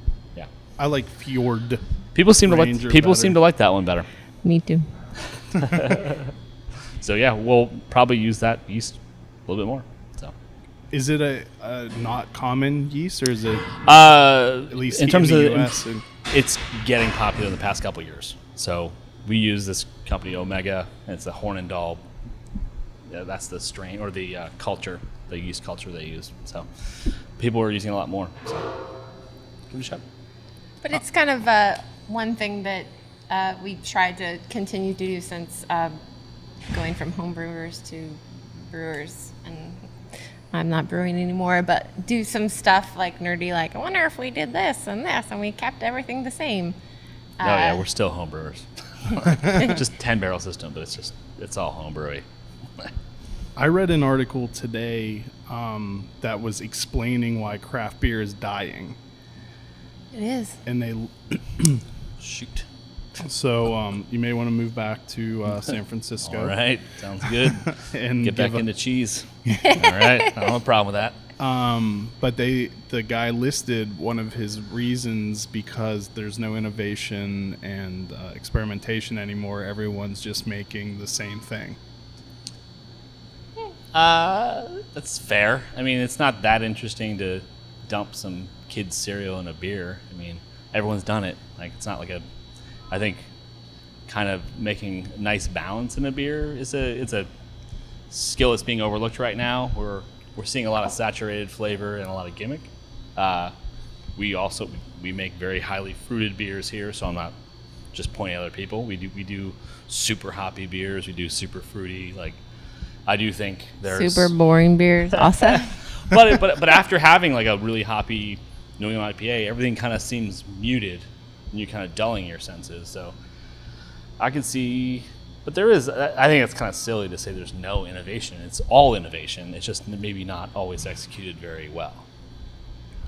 yeah, i like fjord people seem to Ranger like people better. seem to like that one better. me too. So yeah, we'll probably use that yeast a little bit more. So Is it a, a not common yeast, or is it uh, at least in terms in the of US? and- it's getting popular in the past couple years. So we use this company Omega, and it's the Horn and Dahl. Yeah, that's the strain or the uh, culture, the yeast culture they use. So people are using a lot more. So give it a shot. But it's kind of uh, one thing that uh, we tried to continue to do since uh, going from home brewers to brewers. And I'm not brewing anymore, but do some stuff like nerdy, like, I wonder if we did this and this, and we kept everything the same. Uh, oh yeah, we're still homebrewers. just ten barrel system, but it's just it's all homebrewy. I read an article today um, that was explaining why craft beer is dying, It is. and they Shoot. so um, you may want to move back to uh, San Francisco. All right, sounds good. And Get back give a- into cheese. All right, I don't have a problem with that. Um, but they the guy listed one of his reasons because there's no innovation and uh, experimentation anymore. Everyone's just making the same thing. Uh, that's fair. I mean, it's not that interesting to dump some kids' cereal in a beer. I mean, everyone's done it. Like, it's not like a. I think, kind of making a nice balance in a beer is a it's a skill that's being overlooked right now. We're we're seeing a lot of saturated flavor and a lot of gimmick. Uh, we also we make very highly fruited beers here, so I'm not just pointing at other people. We do we do super hoppy beers. We do super fruity. Like, I do think there's Super boring beers, also. but but but after having like a really hoppy New England IPA, everything kind of seems muted, and you're kind of dulling your senses. So I can see, but there is. I I think it's kind of silly to say there's no innovation. It's all innovation. It's just maybe not always executed very well.